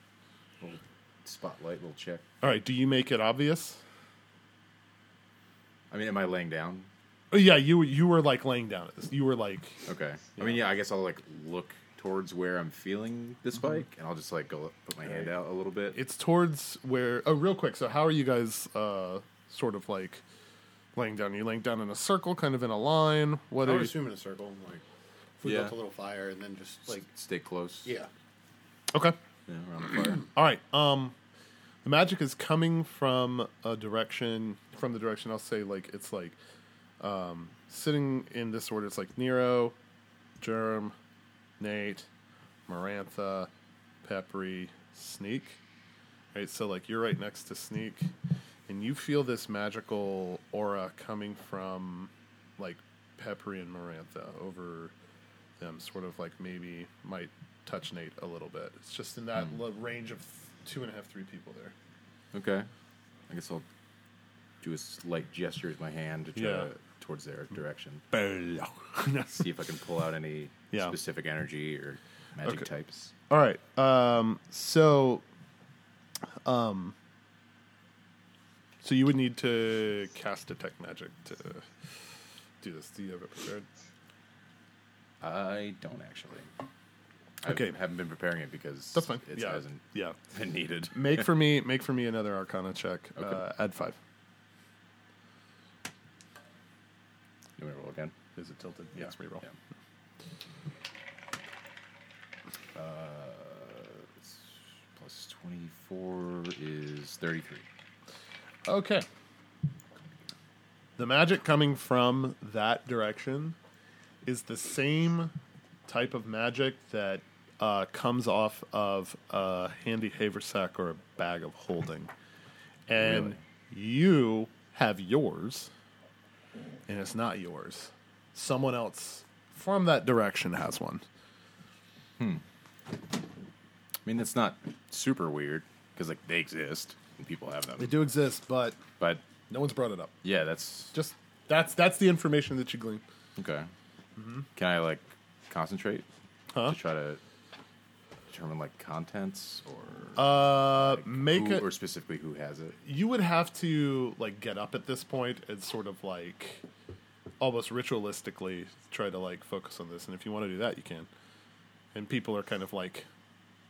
little spotlight, little check. All right, do you make it obvious? I mean, am I laying down? Oh, yeah, you you were like laying down. at this. You were like Okay. I mean, yeah, I guess I'll like look towards where I'm feeling the spike, and I'll just like go put my hand out a little bit. Mm-hmm. it's towards where. Oh, real quick. So how are you guys uh sort of like laying down? Are you laying down in a circle, kind of in a line? What I are would you? assume in a circle, like if we Yeah. built a little fire and then just like stay close. yeah, Okay. yeah around the fire. All right. Um, the magic is coming from a direction. From the direction, I'll say like it's like um, sitting in this order. It's like Nero, Germ, Nate, Marantha, Peppery, Sneak. Right. So like you're right next to Sneak, and you feel this magical aura coming from like Peppery and Marantha over them sort of like maybe might touch Nate a little bit. It's just in that lo- range of two and a half, three people there. Okay. I guess I'll do a slight gesture with my hand to try Yeah. Mm-hmm. to, towards their direction. See if I can pull out any Yeah. specific energy or magic types. All right. Um, so, um, so you would need to cast detect magic to do this. Do you have it prepared? I don't actually. I Okay. haven't been preparing it because That's fine. it yeah. hasn't Yeah. been needed. Make for me. Make for me another Arcana check. Uh, add five. You want me to roll again? Is it tilted? Yeah. Let's reroll. Yeah. Uh, Plus 24 is 33. Okay. The magic coming from that direction is the same type of magic that uh, comes off of a handy haversack or a bag of holding. And you have yours, and it's not yours. Someone else from that direction has one. I mean, that's not super weird because like they exist and people have them. They do exist, but But no one's brought it up. yeah, that's Just that's that's the information that you glean. Okay. Mm-hmm. Can I like concentrate to try to determine like contents or Uh, make who, it or specifically who has it? you would have to like get up at this point and sort of like almost ritualistically try to like focus on this and if you want to do that you can and people are kind of like